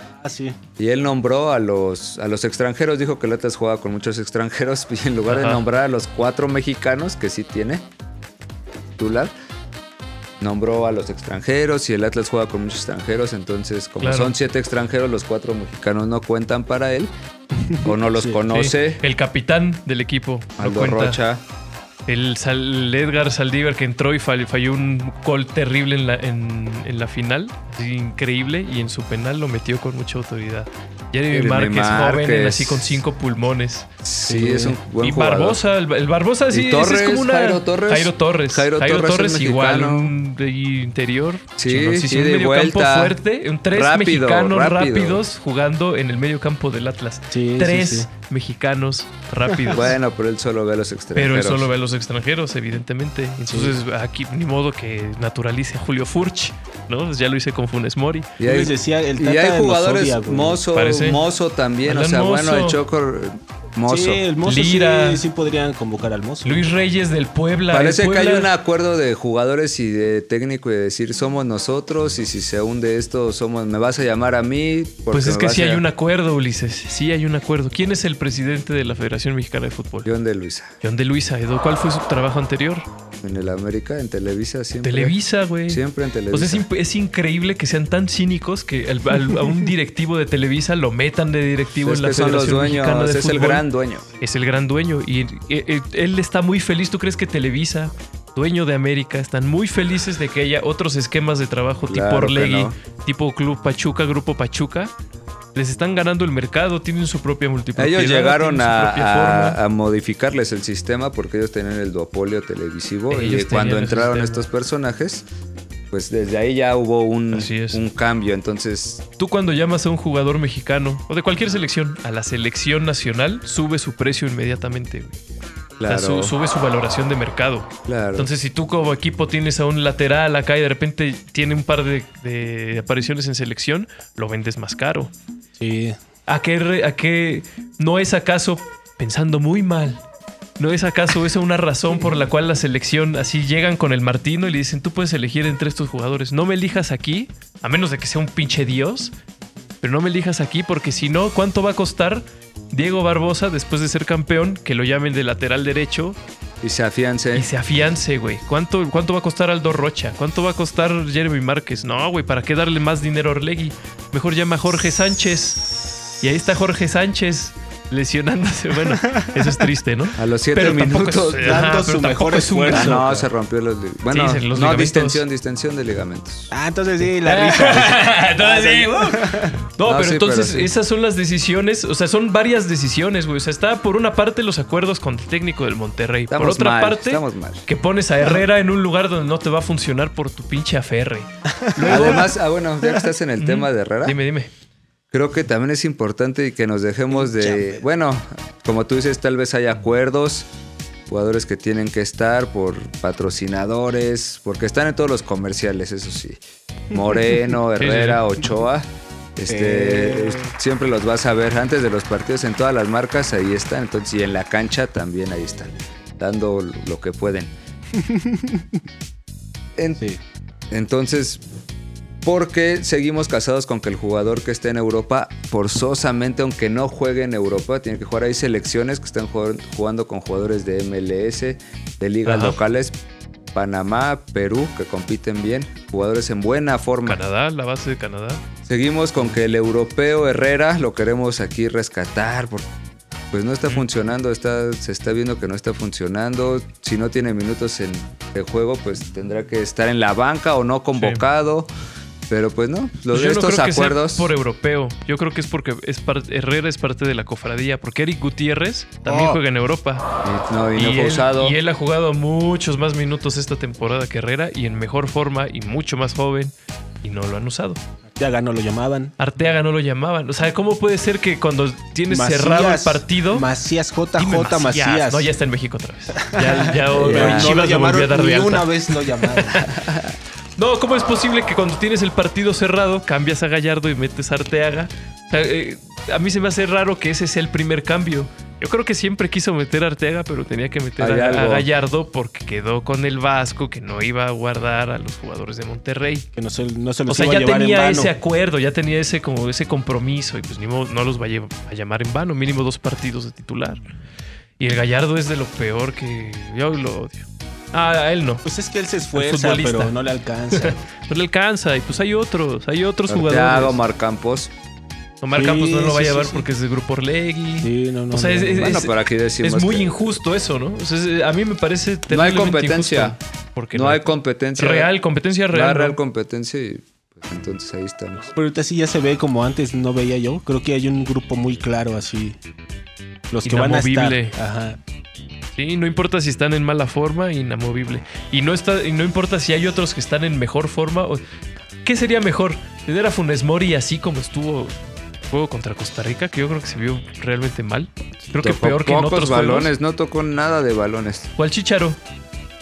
Ah, sí. Y él nombró a los, a los extranjeros. Dijo que el Atlas jugaba con muchos extranjeros. Y en lugar Ajá. de nombrar a los cuatro mexicanos, que sí tiene titular, nombró a los extranjeros. Y el Atlas juega con muchos extranjeros. Entonces, como Claro. son siete extranjeros, los cuatro mexicanos no cuentan para él. O no los Sí. Sí, conoce. El capitán del equipo. no Aldo cuenta. Rocha. El, Sal- el Edgar Saldívar que entró y fall- falló un gol terrible en la, en, en la final. Increíble. Y en su penal lo metió con mucha autoridad. Jeremy, Jeremy Márquez, joven, Márquez. así con cinco pulmones. Sí, es un buen y jugador. Barbosa, el, el Barbosa sí, Y ese es Torres, como una... Jairo Torres. Jairo Torres. Jairo Jairo Torres, Torres es igual, mexicano. un de interior. Sí, chingón. sí, un de mediocampo vuelta. fuerte. Un tres Rápido, mexicanos rápido. rápidos jugando en el mediocampo del Atlas. Sí, sí, tres sí. mexicanos rápidos. Bueno, pero él solo ve a los Pero extranjeros. él solo ve a los extranjeros, evidentemente. Entonces, aquí ni modo que naturalice a Julio Furch, ¿no? Pues Ya lo hice con Funes Mori. Y Yo hay, les decía, el y Tata hay nos jugadores odia, güey. mozo, Parece. mozo también. Alan o sea, Mozo. bueno, el Choco Mozo. Sí, el Mozo sí- Lira. Sí, podrían convocar al Mozo. Luis Reyes del Puebla. Parece El que Puebla- hay un acuerdo de jugadores y de técnico y de decir somos nosotros y si se hunde esto somos me vas a llamar a mí. porque Pues es me que vas sí a- hay un acuerdo, Ulises. Sí hay un acuerdo. ¿Quién es el presidente de la Federación Mexicana de Fútbol? John de Luisa John de Luisa. Edo, ¿Cuál fue su trabajo anterior? en el América, en Televisa siempre. Televisa, güey. Siempre en Televisa. O sea, es, imp- es increíble que sean tan cínicos que al- al- a un directivo de Televisa lo metan de directivo Es en la que son los Federación dueños, Mexicana de es el Fútbol. gran dueño. Es el gran dueño y eh, eh, él está muy feliz. ¿Tú crees que Televisa, dueño de América, están muy felices de que haya otros esquemas de trabajo tipo Claro que Orlegui, no. tipo Club Pachuca, Grupo Pachuca? Les están ganando el mercado, tienen su propia multiplicidad. Ellos llegaron a, forma. a- a modificarles el sistema porque ellos tenían el duopolio televisivo Ellos y cuando tenían el entraron sistema. estos personajes, pues desde ahí ya hubo un, Así es. un cambio. Entonces, Tú cuando llamas a un jugador mexicano o de cualquier selección a la selección nacional, sube su precio inmediatamente. güey. O sea, claro, su- sube su valoración de mercado. claro. Entonces, si tú como equipo tienes a un lateral acá y de repente tiene un par de, de apariciones en selección, lo vendes más caro. Sí. ¿A qué, re- ¿A qué no es acaso pensando muy mal? ¿No es acaso esa una razón por la cual la selección así llegan con el Martino y le dicen, tú puedes elegir entre estos jugadores? No me elijas aquí, a menos de que sea un pinche dios, pero no me elijas aquí porque si no, ¿cuánto va a costar Diego Barbosa después de ser campeón que lo llamen de lateral derecho y se afiancen. y se afiance, güey. ¿Cuánto, ¿Cuánto va a costar Aldo Rocha? ¿Cuánto va a costar Jeremy Márquez? No, güey, ¿para qué darle más dinero a Orlegui? Mejor llama a Jorge Sánchez. Y ahí está Jorge Sánchez lesionándose. Bueno, eso es triste, ¿no? A los siete tampoco es- minutos. ajá, dando su pero tampoco mejor es un esfuerzo. gran- No, se rompió los. li- Bueno, se- los no, ligamentos. distensión, distensión de ligamentos. Ah, entonces sí, la risa. Ah, Entonces, sí, uh. No, Ah, No, pero sí, entonces pero sí. esas son las decisiones, o sea, son varias decisiones, güey. O sea, está por una parte los acuerdos con el técnico del Monterrey, Estamos por otra mal, parte estamos mal. que pones a Herrera en un lugar donde no te va a funcionar por tu pinche aferre. Además, ah, bueno, ya que estás en el tema de Herrera, Dime, dime. creo que también es importante que nos dejemos de. Bueno, como tú dices, tal vez hay acuerdos, jugadores que tienen que estar por patrocinadores, porque están en todos los comerciales, eso sí. Moreno, sí, Herrera, Ochoa. Este, siempre los vas a ver antes de los partidos en todas las marcas, ahí están. Entonces, y en la cancha también ahí están, dando lo que pueden. En- Sí. entonces, ¿por qué seguimos casados con que el jugador que esté en Europa, forzosamente, aunque no juegue en Europa, tiene que jugar? Hay selecciones que están jugando- jugando con jugadores de MLS, de ligas Ajá. locales, Panamá, Perú, que compiten bien, jugadores en buena forma. Canadá, la base de Canadá. Seguimos con que el europeo Herrera lo queremos aquí rescatar. porque, pues no está funcionando, está, se está viendo que no está funcionando. Si no tiene minutos en el juego, pues tendrá que estar en la banca o no convocado. Pero pues no, los, Yo no estos creo que sea acuerdos. por europeo. Yo creo que es porque es par- Herrera es parte de la cofradía, porque Eric Gutiérrez también Oh. juega en Europa. y, no, y no fue él, usado. y él ha jugado muchos más minutos esta temporada que Herrera y en mejor forma y mucho más joven y no lo han usado. Ya ganó, lo llamaban. Arteaga no lo llamaban. O sea, ¿cómo puede ser que cuando tienes cerrado el Macías- partido... Macías, JJ Dime, Macías. No, ya está en México otra vez. Ya, ya, Eh, pero no Chivas lo lo volvió a dar llamaron, de ni alta. una vez lo llamaron. No, ¿cómo es posible que cuando tienes el partido cerrado cambias a Gallardo y metes a Arteaga? O sea, eh, a mí se me hace raro que ese sea el primer cambio. Yo creo que siempre quiso meter a Arteaga, pero tenía que meter Hay a, a algo. Gallardo porque quedó con el Vasco que no iba a guardar a los jugadores de Monterrey. Que no se, no se los O sea, iba a ya llevar en tenía vano. ese acuerdo, ya tenía ese como ese compromiso y pues ni modo, no los va a, lle- a llamar en vano, mínimo dos partidos de titular. Y el Gallardo es de lo peor que yo lo odio. Ah, a él no. Pues es que él se esfuerza, futbolista. pero no le alcanza. No le alcanza. Y pues hay otros, hay otros Santiago, jugadores. Marcampos. Omar Sí, Campos no lo va a sí, sí, llevar sí. porque es del grupo Orlegui. Sí, no, no. O sea, no, es- no. es- Bueno, pero aquí decimos. Es muy que injusto eso, ¿no? O sea, es- a mí me parece terriblemente competencia. injusto. Porque No hay competencia. real, competencia No hay real. real ¿no? competencia y pues, entonces ahí estamos. Pero ahorita sí ya se ve como antes no veía yo. Creo que hay un grupo muy claro así. Los que van a estar. Inamovible. Ajá. Sí, no importa si están en mala forma, inamovible. Y no está, y no importa si hay otros que están en mejor forma. o- ¿Qué sería mejor? ¿Tener a Funes Mori así como estuvo el juego contra Costa Rica? Que yo creo que se vio realmente mal. Creo que Tocó peor que en pocos otros juegos. balones, no tocó nada de balones. ¿Cuál Chicharo?